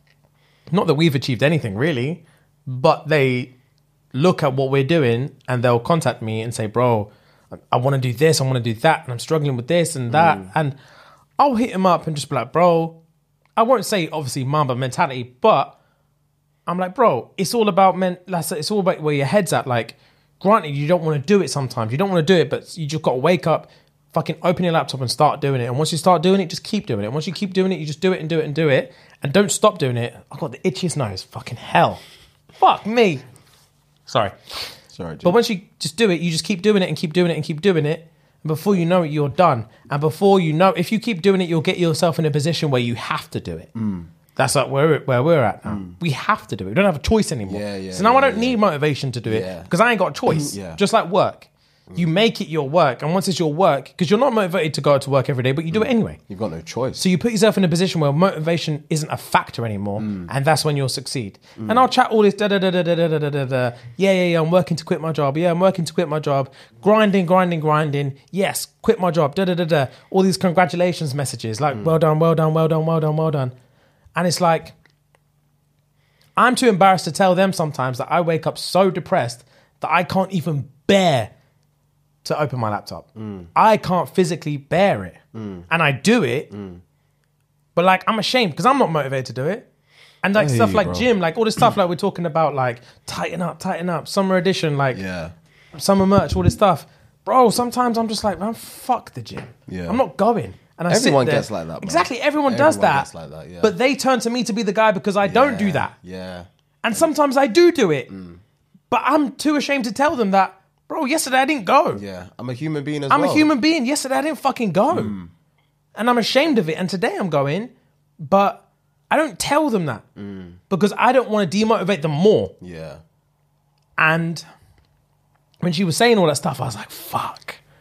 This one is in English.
not that we've achieved anything really, but they look at what we're doing and they'll contact me and say, "Bro, I- want to do this, I want to do that, and I'm struggling with this and that," mm. and I'll hit him up and just be like, "Bro." I won't say obviously Mamba mentality, but I'm like, bro, it's all about men. Like, I said, it's all about where your head's at. Like, granted, you don't want to do it sometimes. You don't want to do it, but you just got to wake up, fucking open your laptop and start doing it. And once you start doing it, just keep doing it. Once you keep doing it, you just do it and do it and do it, and don't stop doing it. I got the itchiest nose. Fucking hell. Fuck me. Sorry. Sorry. But once you just do it, you just keep doing it and keep doing it and keep doing it. And before you know it, you're done. And before you know, if you keep doing it, you'll get yourself in a position where you have to do it. Mm. That's like where where we're at now. We have to do it. We don't have a choice anymore. Yeah, yeah, so now yeah, I don't need motivation to do it because I ain't got a choice. Just like work, you make it your work, and once it's your work, because you're not motivated to go to work every day, but you do it anyway. You've got no choice. So you put yourself in a position where motivation isn't a factor anymore, Mm. and that's when you'll succeed. And I'll chat all this da da da da da da da da da. da. Yeah, yeah, yeah. I'm working to quit my job. Yeah, I'm working to quit my job. Grinding, grinding, grinding. Yes, quit my job. Da da da da. All these congratulations messages, like Mm. well done, well done, well done, well done, well done. And it's like I'm too embarrassed to tell them sometimes that I wake up so depressed that I can't even bear to open my laptop. Mm. I can't physically bear it. And I do it, Mm. but like I'm ashamed because I'm not motivated to do it. And like hear stuff like bro. gym, like all this stuff like we're talking about, like tighten up, tighten up, summer edition, like yeah. summer merch, all this stuff. Bro, sometimes I'm just like, man, fuck the gym. Yeah. I'm not going. And I Everyone gets like that, bro. Exactly, everyone, does that. like that, yeah. But they turn to me to be the guy because I don't do that. Yeah. And sometimes I do do it. Mm. But I'm too ashamed to tell them that, bro, yesterday I didn't go. Yeah. I'm a human being as I'm well. a human being. Yesterday I didn't fucking go. Mm. And I'm ashamed of it. And today I'm going, but I don't tell them that Mm. because I don't want to demotivate them more. Yeah. And when she was saying all that stuff, I was like, fuck,